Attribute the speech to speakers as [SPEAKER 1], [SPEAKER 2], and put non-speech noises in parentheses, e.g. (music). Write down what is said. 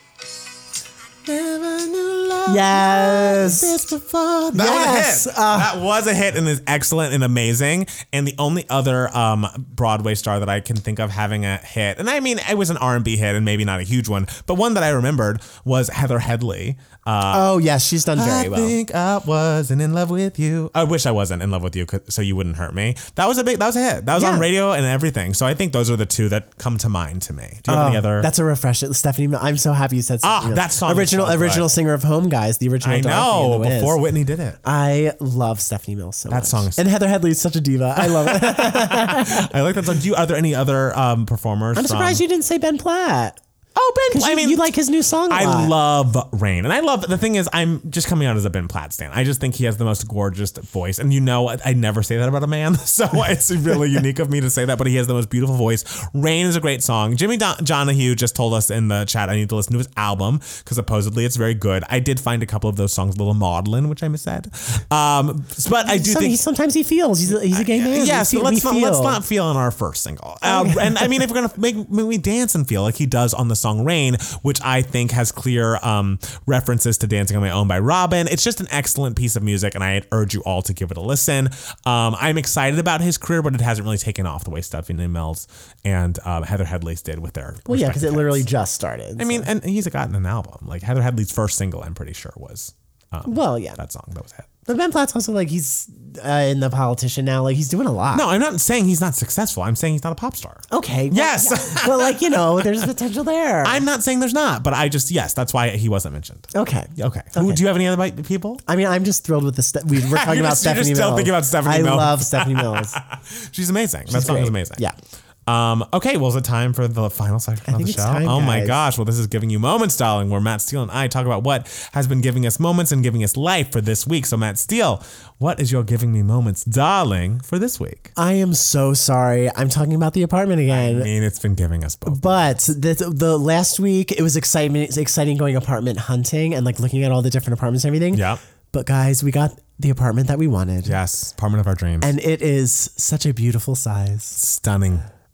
[SPEAKER 1] Never knew love
[SPEAKER 2] Yes.
[SPEAKER 1] before. That
[SPEAKER 2] Yes.
[SPEAKER 1] was a hit. that was a hit and is excellent and amazing. And the only other um, Broadway star that I can think of having a hit, and I mean it was an R and B hit and maybe not a huge one, but one that I remembered was Heather Headley. Uh,
[SPEAKER 2] Oh yes, she's done very
[SPEAKER 1] I
[SPEAKER 2] well.
[SPEAKER 1] think I wasn't in love with you. I wish I wasn't in love with you, 'cause- so you wouldn't hurt me. That was a big. That was a hit. That was
[SPEAKER 2] Yeah.
[SPEAKER 1] on radio and everything. So I think those are the two that come to mind to me. Do you have any other?
[SPEAKER 2] Oh, That's a refresh. Stephanie, Mil- I'm so happy you said.
[SPEAKER 1] Ah,
[SPEAKER 2] Stephanie Mil-
[SPEAKER 1] that song is
[SPEAKER 2] Original,
[SPEAKER 1] so good.
[SPEAKER 2] original singer of Home Guys, the original.
[SPEAKER 1] I
[SPEAKER 2] Dorothy and
[SPEAKER 1] know
[SPEAKER 2] the Wiz.
[SPEAKER 1] before Whitney did it.
[SPEAKER 2] I love Stephanie Mills so much.
[SPEAKER 1] song is-
[SPEAKER 2] and Heather Headley is such a diva. I love it.
[SPEAKER 1] I like that song. Do you, are there any other um, performers?
[SPEAKER 2] I'm surprised you didn't say Ben Platt. Oh, Ben! I
[SPEAKER 1] I
[SPEAKER 2] mean,
[SPEAKER 1] mean-
[SPEAKER 2] you like his new song. I
[SPEAKER 1] I love Rain, and I love the thing is I'm just coming out as a Ben Platt stan. I just think he has the most gorgeous voice, and you know I, I never say that about a man, (laughs) so
[SPEAKER 2] (laughs)
[SPEAKER 1] it's really unique of me to say that. But he has the most beautiful voice. Rain is a great song. Jimmy Don- Donahue just told us in the chat I need to listen to his album because supposedly it's very good. I did find a couple of those songs a little maudlin, which I missaid. Um, but I do
[SPEAKER 2] Some,
[SPEAKER 1] think
[SPEAKER 2] he, sometimes he feels he's a, he's a gay man.
[SPEAKER 1] yeah, so
[SPEAKER 2] We fe-
[SPEAKER 1] let's
[SPEAKER 2] we
[SPEAKER 1] not, let's
[SPEAKER 2] feel. Oh,
[SPEAKER 1] not feel on our first single. Uh, and I mean, if we're gonna make, make me dance and feel like he does on the song "Rain," which I think has clear um, references to "Dancing on My Own" by Robin. It's just an excellent piece of music, and I urge you all to give it a listen. Um, I'm excited about his career, but it hasn't really taken off the way Stephanie Mills and um, Heather Headley's did with their.
[SPEAKER 2] Well, yeah, because
[SPEAKER 1] respective
[SPEAKER 2] it literally
[SPEAKER 1] hits.
[SPEAKER 2] just started.
[SPEAKER 1] I mean, and he's gotten an album. Like Heather Headley's first single, I'm pretty sure was um,
[SPEAKER 2] well, yeah.
[SPEAKER 1] that song that was hit.
[SPEAKER 2] But Ben Platt's also like he's uh, in the politician now. Like he's doing a lot.
[SPEAKER 1] No, I'm not saying he's not successful. I'm saying he's not a pop star.
[SPEAKER 2] Okay. Well,
[SPEAKER 1] Yes.
[SPEAKER 2] yeah. well, like you know, there's potential there.
[SPEAKER 1] I'm not saying there's not, but I just yes, that's why he wasn't mentioned.
[SPEAKER 2] okay.
[SPEAKER 1] Okay. Who, do you have any other bi- people?
[SPEAKER 2] I mean, I'm just thrilled with this. we
[SPEAKER 1] (laughs)
[SPEAKER 2] were talking
[SPEAKER 1] You're
[SPEAKER 2] about
[SPEAKER 1] just- you're
[SPEAKER 2] Stephanie
[SPEAKER 1] just still
[SPEAKER 2] Mills.
[SPEAKER 1] thinking about Stephanie
[SPEAKER 2] I
[SPEAKER 1] Mills.
[SPEAKER 2] love Stephanie
[SPEAKER 1] (laughs)
[SPEAKER 2] Mills. I
[SPEAKER 1] She's amazing. that song
[SPEAKER 2] great.
[SPEAKER 1] is amazing.
[SPEAKER 2] Yeah.
[SPEAKER 1] Um, okay, well, is it time for the final section of
[SPEAKER 2] think
[SPEAKER 1] the
[SPEAKER 2] it's
[SPEAKER 1] show?
[SPEAKER 2] time,
[SPEAKER 1] oh my
[SPEAKER 2] guys.
[SPEAKER 1] gosh. Well, this is Giving You Moments, darling, where Matt Steele and I talk about what has been giving us moments and giving us life for this week. So, Matt Steele, what is your Giving Me Moments, darling, for this week?
[SPEAKER 2] am so sorry. I'm talking about the apartment again.
[SPEAKER 1] I mean, it's been giving us both.
[SPEAKER 2] But the, the last week it was excitement, it's exciting going apartment hunting and like looking at all the different apartments and everything.
[SPEAKER 1] Yeah.
[SPEAKER 2] But guys, we got the apartment that we wanted,
[SPEAKER 1] Yes, apartment of our dreams.
[SPEAKER 2] and it is such a beautiful size.
[SPEAKER 1] Stunning.